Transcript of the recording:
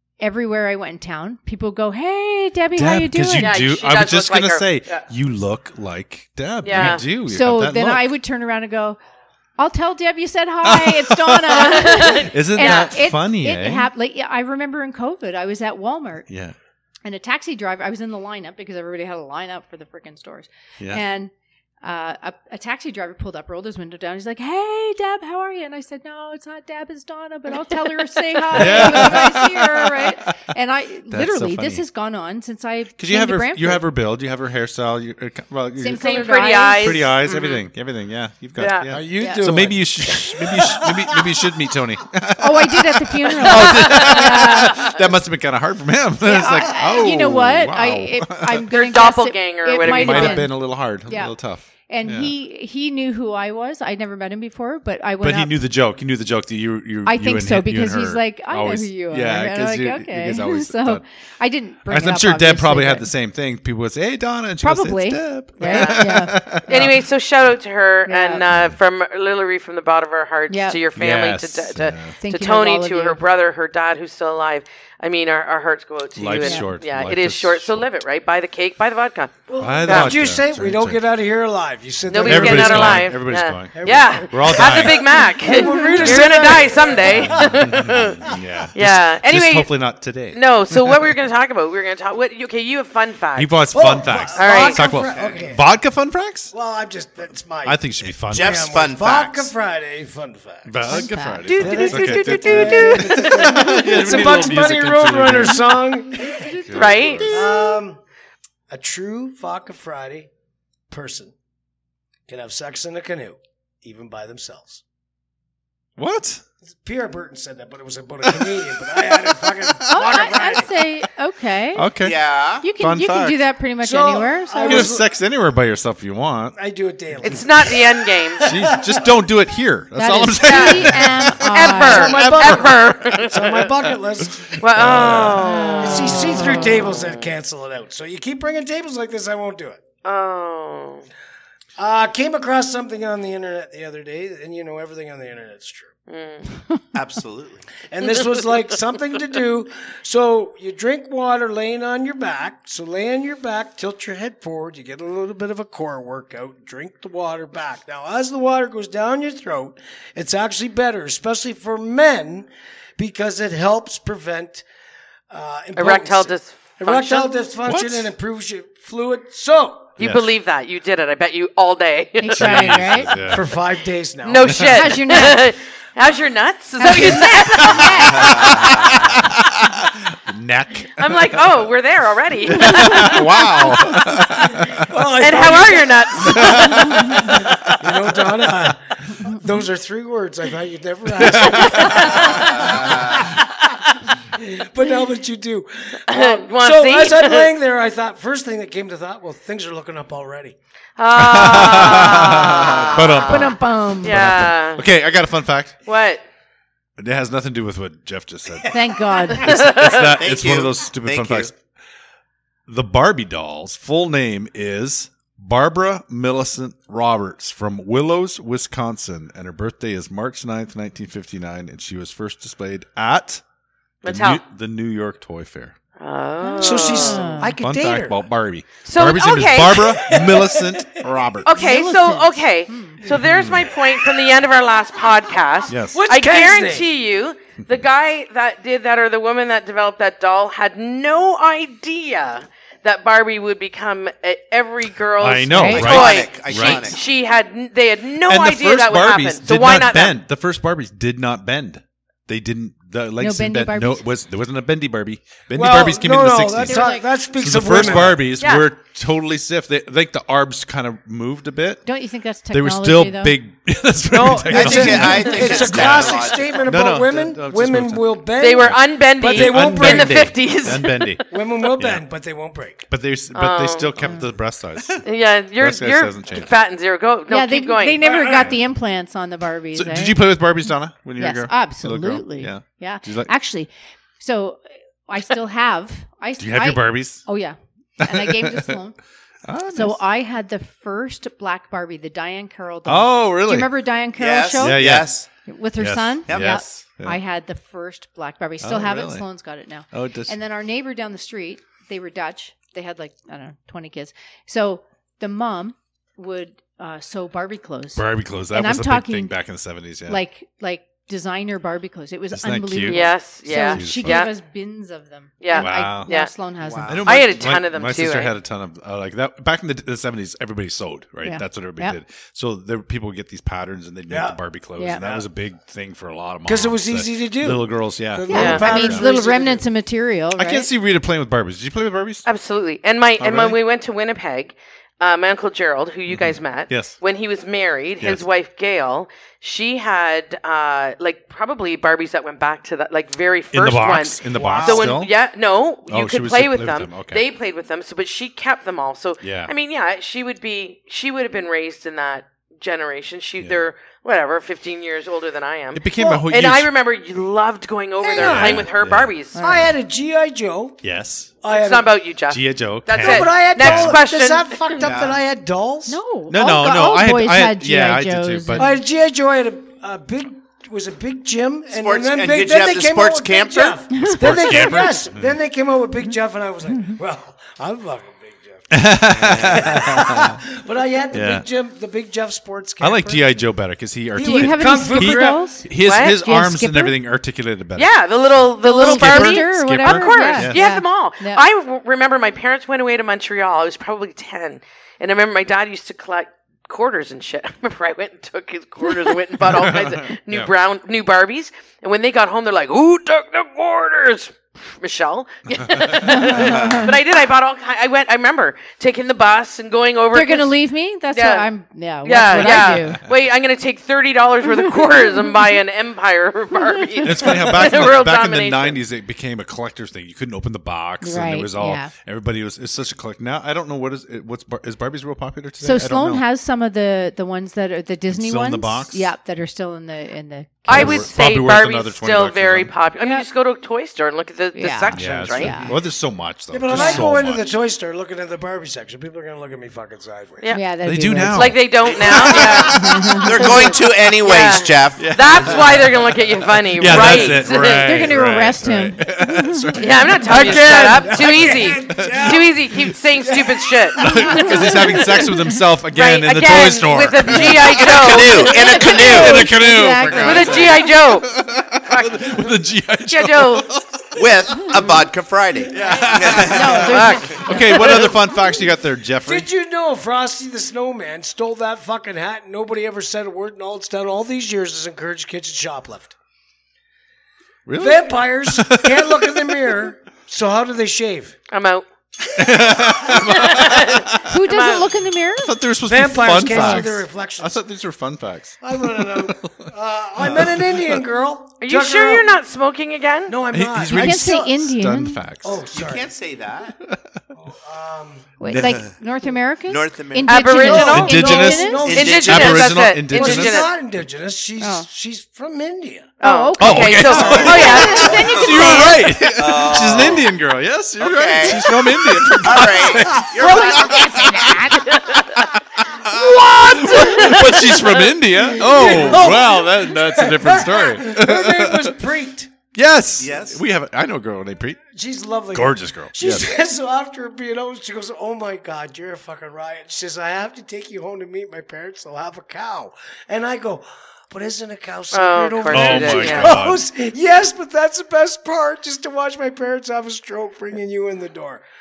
everywhere I went in town, people go, "Hey, Debbie, how you because doing?" you Yeah, do. she I does was just look gonna like say, her. Yeah. you look like Deb. Yeah. You do. You so have that then look. I would turn around and go, "I'll tell Deb you said hi. It's Donna." Isn't And that it- funny? It eh? hap- like, yeah, I remember in COVID, I was at Walmart Yeah. and a taxi driver. I was in the lineup because everybody had a lineup for the freaking stores. Yeah. And uh, a, a taxi driver pulled up, rolled his window down. He's like, "Hey, Deb, how are you?" And I said, "No, it's not Deb, it's Donna, but I'll tell her to say hi Yeah. when I see her." Right? And I funny. literally, this has gone on since I Because you have to her, Brantford. you have her build, you have her hairstyle, you, uh, well, you- Same Mm-hmm. pretty colored pretty eyes. eyes. eyes, Mhm. everything, everything. Yeah, you've got. Yeah. Yeah. Are you Yeah. doing? So maybe you should, maybe you should, maybe, maybe you should meet Tony. Oh, I did at the funeral. Oh, that must have been kind of hard for him. it's Yeah, like, I- oh, you know what? Wow. I, it, I'm Your gonna guess it- doppelganger or it whatever might you might call have it. been a little hard, Yeah. a little tough. and Yeah. he he knew who I was. I'd never met him before, but I went. But he up- knew the joke. He knew the joke that you, you. I you think and so him- you and because he's her like, I always- know who you are. Yeah, and I'm because like, you, okay. because always. so thought- I didn't bring. I'm it up, sure Deb obviously, probably had but- the same thing. People would say, "Hey, Donna," and she Probably. Goes, it's Deb. Yeah, yeah. Anyway, so shout out to her Yeah. and uh, from Lillery from the bottom of our hearts Yeah. to your family Yes, to, to, yeah. to Thinking of Tony, all of to you. her brother, her dad, who's still alive. I mean, our, our hearts go out to you. Life's and- short. Yeah, Life it is is short, So short. live it, right? Buy the cake, buy the vodka. Buy the What did vodka. you say? Sorry, We don't sorry. get out of here alive. You said that Nobody's Everybody's getting out gone. alive. Everybody's yeah. gone. Yeah. We're all Have dying. the Big Mac. You're we're going gonna to say that. die someday. yeah. yeah. Just Anyway, hopefully not today. no. So what we were going to talk about? We were going to talk. What? Okay, you have fun facts. You brought us Oh, fun vo- facts. all right. Let's talk Vodka about fr- okay. vodka fun facts. Well, I'm just that's my. I think it should be fun. Jeff's facts. jam fun was Vodka facts. Friday fun fact. Vodka Fun Friday. Do, fun do, facts. do, do, Okay. do, do, do. it's a need a Bugs little Bunny music Roadrunner into song. Right? Um, a true Vodka Friday person can have sex in a canoe, even by themselves. What? Pierre Burton said that, but it was about a Canadian. but I had a fucking Vodka Oh, I, Friday. I'd say okay. Okay. Yeah. You can Oh, Fun you can fact. do that pretty much So, anywhere. I So You can have sex anywhere by yourself if you want. I do it daily. It's not the end game. Jeez, just don't do it here. That's that all I'm is saying. TMI. Ever. Ever. It's on my Uh, bucket list. Well, It's oh. these see-through tables that cancel it out. So you keep bringing tables like this, I won't do it. Oh. Uh, came across something on the internet the other day, and you know everything on the internet's true. Mm. Absolutely. And this was like something to do. So you drink water laying on your back. So lay on your back, tilt your head forward. You get a little bit of a core workout. Drink the water back. Now, as the water goes down your throat, it's actually better, especially for men, because it helps prevent uh, Erectile impotency. dysfunction. erectile dysfunction What? and improves your fluid. So You Yes. believe that. You did it. I bet you all day. He tried, right? Jesus, yeah. for five days now. no shit. How's your nuts? How's your nuts? Is that what you said? Neck. I'm like, oh, we're there already. and wow. Well, Oh, I how thought are your nuts? you- You know, Donna, uh, those are three words I thought you'd never ask. but now that you do. you want to so see? as I'm laying there, I thought first thing that came to thought, well, things are looking up already. Ah. But, um, Ba-dum bum. yeah. okay, I got a fun fact. What? It has nothing to do with what Jeff just said. Thank God. It's not. Thank Uh, it's one you. of those stupid Thank fun you. facts. The Barbie doll's full name is Barbara Millicent Roberts from Willows, Wisconsin, and her birthday is March 9th, 1959, and she was first displayed at the Mattel. New, the New York Toy Fair. Oh. So she's Ah. I could Fun date fact her. about Barbie. So, Barbie's name okay. Oh, is Barbara Millicent Roberts. Okay, Millicent. so okay, so there's my point from the end of our last podcast. Yes. What's I Ken's guarantee you, the guy that did that or the woman that developed that doll had no idea that Barbie would become a, every girl's I know, toy. right? Iconic, She, iconic. she had, n- they had no and the idea first that would Barbies happen. So did why not not? them? bend. The first Barbies did not bend. They didn't. the legs bendy bend- no, Barbies? it was there wasn't a bendy Barbie. Bendy well, Barbies came no, in the no, sixties. that's They were not- like- that speaks the of first women. Barbies Yeah. were totally stiff. They like the arbs kind of moved a bit. Don't you think that's they technology? were still though? big. that's No, very it's, think a, it- I think it's it's a classic technological. statement No, about no, women. that- that's just women what I'm will bend. They were unbendy But they won't in the unbendy. 50s. unbendy. women will Yeah. bend, but they won't break. But they s- but they Oh. still kept the breast size. yeah, you're, Breast size you're hasn't changed. fat and zero. Go. No, yeah, keep they, going. they never got the implants on the Barbies. So eh? did you play with Barbies, Donna, when you Yes, were a girl? Little girl? absolutely. Yeah. yeah. Do you, like, Actually, so I still have. I do you have I, your Barbies? Oh yeah, and I gave it to Sloan. Ah, So nice. I had the first black Barbie, the Diane Carroll doll. Oh, Do really? you remember Diane Yes. Carroll's show Yeah, yeah. Yes. with her Yes. son? Yep. Yes. Yeah. I had the first black Barbie. Still Oh, have it. really? Sloan's got it now. oh, just, And then our neighbor down the street, they were Dutch. They had like I don't know, twenty kids. So the mom would uh, sew Barbie clothes, Barbie clothes. That and was I'm a talking, big thing back in the seventies. Yeah. like like designer Barbie clothes. It was Isn't that cute? unbelievable. Yes. So Yeah. she gave Yeah. us bins of them. Yeah. And I- Wow. now Yeah. Sloan has Wow. them. I know don't my- I had a ton my- of them My too, sister eh? had a ton of uh, like that back in the, the 70s. Everybody sewed, right? Yeah. That's what everybody Yeah. did. So there, were people would get these patterns and they'd make Yeah. the Barbie clothes, Yeah. and that was a big thing for a lot of moms. Because it was the easy to do. Little girls, yeah. The yeah. little Yeah. I patterns mean, were little easy to remnants of material. I right? can't see Rita playing with Barbies. Did you play with Barbies? Uh, Absolutely. And Oh, my and really? Mm-hmm. when we went to Winnipeg, uh, my uncle Gerald, who you guys met, Yes. when he was married, his Yes. wife Gail, she had uh, like probably Barbies that went back to that like very first in the box. ones. In the Wow. box. So still? when yeah, no, Oh, you she could was play to with play with them. them, okay. They played with them. So, but she kept them all. So Yeah. I mean, yeah, she would be. She would have been raised in that generation. She Yeah. they're whatever, fifteen years older than I am. it became a whole. and I huge- remember you loved going over Hang there and on. playing with her Yeah. Barbies. I had a GI Joe. Yes. I It's had not a, about you, Jeff. Gia Joe. That's Ken. it. but I had Next dolls. question. Is that fucked up Yeah. that I had dolls? No, No, all, no, go- no, All I had- boys I had- had GI yeah, I did too, Joes. but- and- I had GI Joe. I had a, a big. Was a big Jim, and, Sports- then, and big, did you then have they the came sports out with Big camper? Mm. Jeff. then they came, camper? yes, then they came out with Big Jeff, and I was like, "Well, I'm fucking Big Jeff." but I had the Yeah. Big Jim, the Big Jeff sports I camper. like GI Joe better because he Do you articulated have Kung any Fu skipper Grip. dolls? his What? his Do you have arms and Skipper? everything articulated better. Yeah, the little the little Skipper. Barbie. Or Skipper. whatever? Of course, Yeah. you yeah. have them all. Yeah. I w- remember my parents went away to Montreal. I was probably ten, and I remember my dad used to collect quarters and shit. I remember I went and took his quarters and went and bought all kinds of new Yeah. brown new Barbies. And when they got home, they're like, "Who took the quarters?" Michelle, but I did. I bought all. ki- I went. I remember taking the bus and going over. They're gonna 'cause- leave me. That's Yeah. what I'm. Yeah, what- Yeah, what I do. yeah. Wait, I'm gonna take thirty dollars worth of quarters and buy an Empire Barbie. And it's funny how back in the, World back in the domination. nineties it became a collector's thing. You couldn't open the box, and Right, it was all yeah. everybody was. It's such a collect. Now I don't know what is it- what's Bar- is Barbie's real popular today. I So don't Sloan know. has some of the the ones that are the Disney Still ones. in the box? Yeah, that are still in the in the. I Probably would worth- say probably worth another Barbie's 20 still bucks or very something. popular. I mean, Yeah. just go to a toy store and look at the, the Yeah. yeah, sections, it's right? really- Yeah. Well, there's so much though. Yeah, but There's when I so go into much. the toy store looking at the Barbie section, people are going to look at me fucking sideways. Yeah. Yeah, that'd They be do weird. now. Like they don't now. Yeah. They're going to anyways, Yeah. Jeff. That's why they're gonna look at you funny, yeah, right? that's it. Right, They're gonna right, arrest him. right. That's right. Yeah, I'm not telling you to shut up. Too easy. Jeff. Too easy. Keep saying stupid shit. Because he's having sex with himself right? again in the Again, toy store. with a GI Joe. Canoe in a canoe in a canoe. Exactly. for God's With sake. a GI Joe. with a GI GI Joe. Joe. with a vodka Friday. No, there's Okay, what other fun facts you got there, Jeffrey? Did you know Frosty the Snowman stole that fucking hat and nobody ever said a word and all it's done all these years is encourage kids to shoplift? Vampires can't look in the mirror, so how do they shave? I'm out. who doesn't look in the mirror? I thought they were supposed Vampires to be can't fun see their facts. I reflections. thought these were fun facts. I want to know. Uh, I met an Indian girl. Are you Took her sure you're out. not smoking again? No, I'm He- not. he's really I can't say stu- Indian. stunned facts. Oh, You sorry. can't say that. Um, Wait, like North American? North American. Aboriginal? Indigenous? No, no. Indigenous. Aboriginal, that's it. well, indigenous. she's Indigenous. not indigenous. She's Oh. she's from India. Oh, okay. Oh, okay. okay. So, oh yeah. Then you You were can say it. right. Oh. She's an Indian girl. Yes, you're right. Okay. She's from India. All right. You're right. but she's from India. Oh, wow. That, that's a different story. Her name was Preet. yes. Yes. We have. I know a girl named Preet. She's lovely. Gorgeous girl. She says so after being out, she goes, "Oh my God, you're a fucking riot." She says, "I have to take you home to meet my parents. They'll have a cow," and I go, "But isn't a cow sacred of over course Oh there?" it is, my yeah. God. Goes, yes, but that's the best part, just to watch my parents have a stroke bringing you in the door.